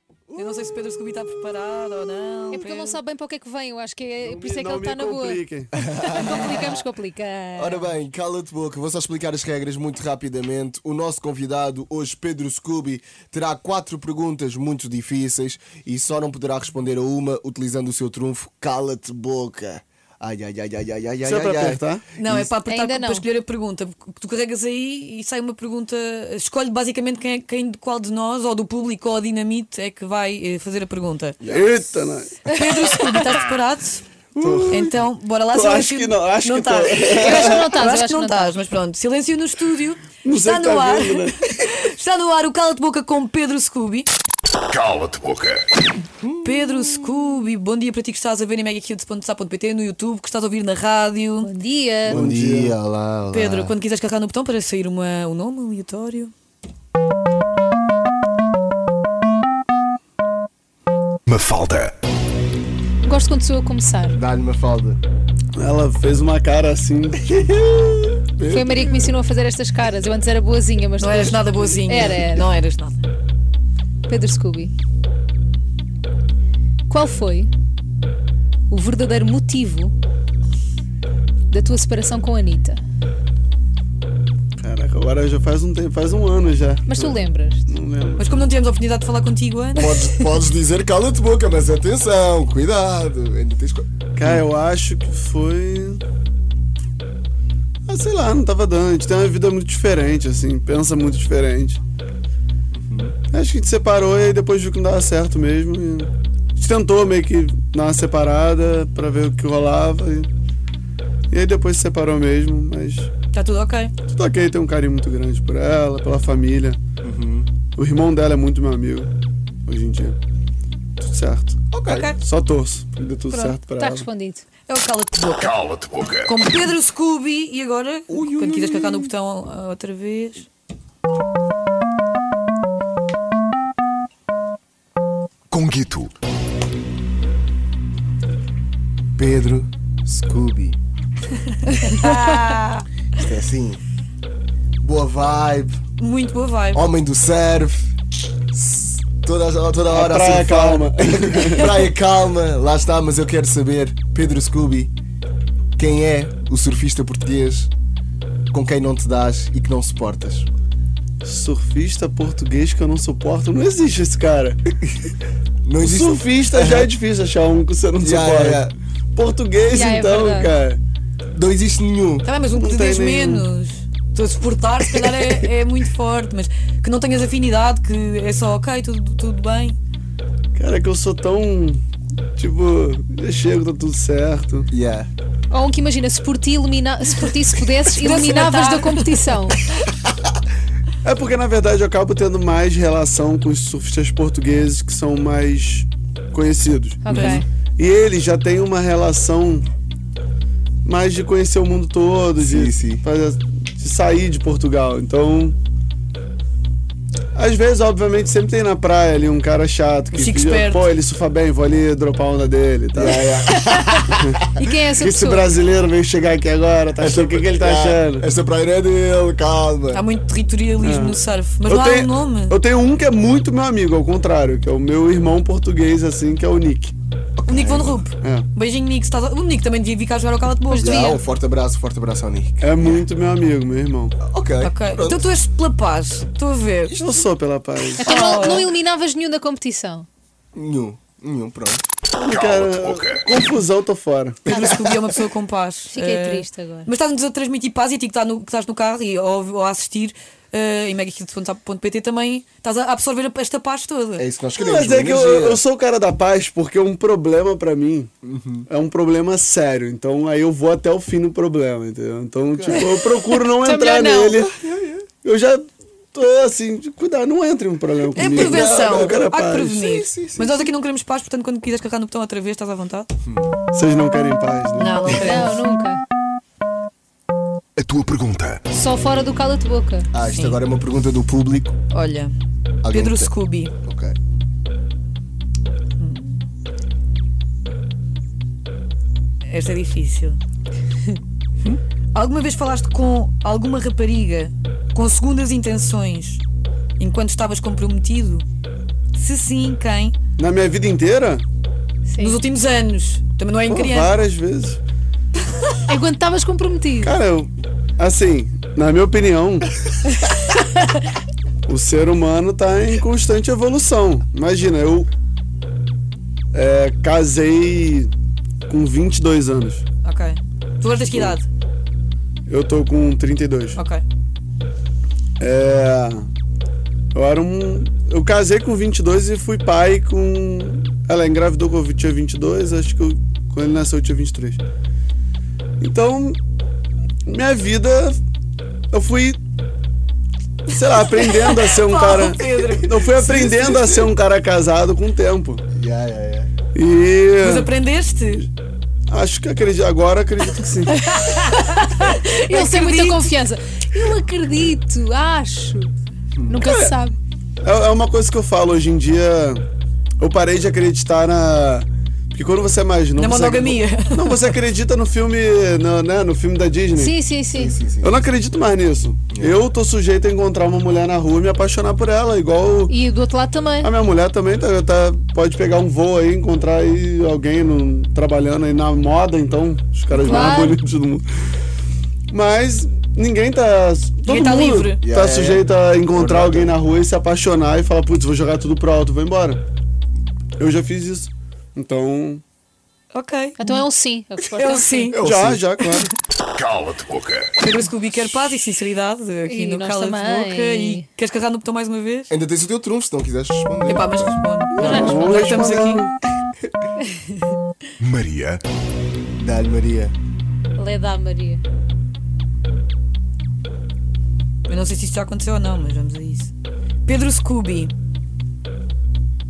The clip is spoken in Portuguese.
Eu não sei se Pedro Scooby está preparado ou não. É porque ele Pedro. não sabe bem para o que é que vem, eu acho que é por isso é que um não ele está me na boa. Então compliquem. Complicamos, complica. Ora bem, cala-te boca, vou só explicar as regras muito rapidamente. O nosso convidado hoje, Pedro Scooby, terá quatro perguntas muito difíceis e só não poderá responder a uma utilizando o seu trunfo cala-te boca. Ai, ai, ai, ai, ai, ai, Isso é ai, para ai. apertar? Não, é para apertar Ainda para não. escolher a pergunta. porque Tu carregas aí e sai uma pergunta. Escolhe basicamente quem, é- quem de qual de nós, ou do público, ou a dinamite, é que vai eh, fazer a pergunta. Eita, né? não. Pedro Scooby, estás preparado? Então, bora lá. Tô, silêncio- acho que não, acho que estás. tô. Eu acho que não tá. estás, Eu eu tá. acho que não tá. estás, mas pronto. Silêncio no estúdio. Não sei Está que tá no ar. vendo, né? Está no ar o Cala de Boca com Pedro Scooby. Cala-te boca. Pedro Scooby, bom dia para ti que estás a ver em megakids.sa.pt no YouTube, que estás a ouvir na rádio. Bom dia. Bom dia, olá, olá. Pedro, quando quiseres carregar no botão para sair uma, um nome aleatório. Mafalda. Gosto quando sou eu a começar. Dá-lhe uma falda. Ela fez uma cara assim. Foi a Maria que me ensinou a fazer estas caras. Eu antes era boazinha, mas Não depois- eras nada boazinha. Era, era. Não eras nada. Pedro Scooby. Qual foi o verdadeiro motivo da tua separação com a Anitta? Caraca, agora já faz um tempo, faz um ano já. Mas tu lembras? Não lembro. Mas como não tivemos a oportunidade de falar contigo antes, Podes, podes dizer cala-te boca, mas atenção, cuidado. Ainda tens. co- Cara, eu acho que foi. Ah, sei lá, não tava dando. A gente tem uma vida muito diferente, assim, pensa muito diferente. Uhum. Acho que a gente separou e aí depois viu que não dava certo mesmo. e A gente tentou meio que dar uma separada pra ver o que rolava. E, e aí depois se separou mesmo, mas está tudo ok. tudo ok, tem um carinho muito grande por ela, pela família. O irmão dela é muito meu amigo hoje em dia. Tudo certo. Ok. Ok. Só torço pra que dê tudo Pronto, certo pra Está ela. tá respondido. É o Cala-te Boca. Cala-te boca. Com Pedro Scooby e agora, quando quiseres carregar no botão ah, outra vez. Conguito. Pedro Scooby. Isto é assim. Boa vibe, Muito boa vibe. homem do surf. s- Toda, toda hora praia a surfar. calma. praia calma, lá está, mas eu quero saber, Pedro Scooby, quem é o surfista português com quem não te dás e que não suportas? Surfista português que eu não suporto. Não existe esse cara. Não existe. Surfista já é difícil achar um que você não Yeah, suporta. yeah, Português, Yeah, é então, verdade. cara. Não existe nenhum. Está bem, mas um que Não te tem diz nenhum. menos. Estou a suportar, se calhar é, é muito forte, mas que não tenhas afinidade, que é só ok, tudo, tudo bem. Cara, é que eu sou tão. Tipo, eu chego, tá tudo certo. Yeah. Ou um que imagina, se por ti, elimina... se, por ti se pudesses, pudesse eliminavas matar. da competição. É porque, na verdade, eu acabo tendo mais relação com os surfistas portugueses que são mais conhecidos. Ok. E eles já têm uma relação mais de conhecer o mundo todo, de, Sim, sim. fazer- de sair de Portugal. Então. Às vezes, obviamente, sempre tem na praia ali um cara chato que Fica que- esperto. pô, ele surfa bem, vou ali dropar a onda dele. Tá? É. E quem é essa Esse pessoa? brasileiro veio chegar aqui agora, É tá achando, o que, que ele tá Yeah, achando? Esta praia não é dele, calma. Há Tá muito territorialismo no surf, mas não há um nome. É. eu tenho um que é muito meu amigo, ao contrário, que é o meu irmão português, assim, que é o Nick. O Nico Van Rup. É. Beijinho, Nico. se Estás... a- O Nico também devia vir cá jogar ao Cala de Boca. Pois Yeah, devia. um forte abraço, forte abraço ao Nick. É muito meu amigo, meu irmão. Ok. Ok. pronto. Então tu és pela paz. Estou a ver. Eu sou pela paz. Então não, não eliminavas nenhum da competição. Nenhum, nenhum, pronto. Não quero- boca. Confusão, tô fora. Pedro Scooby é uma pessoa com paz. Fiquei Eh, triste agora. Mas estás-nos a transmitir paz e a ti que, tá no- que estás no carro e, ou, ou a assistir eh, em megakids.sa.pt também estás a absorver esta paz toda. É isso que nós queremos. Mas é uma que eu, energia. eu sou o cara da paz porque um problema pra mim é um problema sério. Então aí eu vou até o fim no problema, entendeu? Então, tipo, eu procuro não Tá entrar melhor não. nele. Eu já tô assim, cuidado, não entre em um problema É comigo. prevenção. Não, eu quero a Há que paz. prevenir. Sim, sim, sim, Mas nós aqui não queremos paz, portanto, quando quiseres carregar no botão outra vez, estás à vontade? Vocês não querem paz, né? Não, não queremos. Não, nunca. A tua pergunta. Só fora do cala de boca. Ah, isto Sim. agora é uma pergunta do público. Olha, Alguém Pedro tem- Scooby, Ok. esta é difícil. Alguma vez falaste com alguma rapariga com segundas intenções enquanto estavas comprometido? Se sim, quem? Na minha vida inteira? Sim. Nos últimos anos. Também não é em Pô, criança. várias vezes. Enquanto estavas comprometido. Cara, eu, assim, na minha opinião, o ser humano tá em constante evolução. Imagina, eu é, casei com 22 anos. Ok. Tu és das que idade? Eu tô com 32. Ok. É, eu era um. Eu casei com 22 e fui pai com. Ela engravidou quando eu tinha 22, acho que eu- quando ele nasceu eu tinha 23. Então, minha vida, eu fui, sei lá, aprendendo a ser um Paulo cara. Pedro. Eu fui aprendendo a ser um cara casado com o tempo. Yeah, yeah, yeah. Mas E aprendeste? acho que acredito, agora acredito que sim. Ele tem muita Acredito. confiança. Eu acredito, acho. Nunca se sabe. É é uma coisa que eu falo hoje em dia. Eu parei de acreditar na. Porque quando você é mais novo. Na você- monogamia. Não, você acredita no filme. No, né, no filme da Disney. Sim, sim, sim. Sim, sim. Eu não acredito mais nisso. É. Eu tô sujeito a encontrar uma mulher na rua e me apaixonar por ela, igual. E do outro lado também. A minha mulher também tá, tá- pode pegar um voo aí, encontrar aí alguém no- trabalhando aí na moda, então. Os caras mais Claro. bonitos do mundo. Mas ninguém tá. Todo tá mundo livre. Tá Yeah, sujeito a encontrar Verdade. alguém na rua e se apaixonar e falar, putz, vou jogar tudo pro alto, vou embora. Eu já fiz isso. Então. Ok. Então é um sim. A resposta é um Eu sim. sim. já, já, claro. Cala-te boca. Pedro Scooby quer paz e sinceridade aqui E no nós Cala de também. Boca. E queres carregar no botão mais uma vez? Ainda tens o teu trunfo, se não quiseres responder. Epá, mas responde. Vamos estamos responder. Maria Dá-lhe, Maria. Leda à Maria. Eu não sei se isto já aconteceu ou não, mas vamos a isso. Pedro Scooby.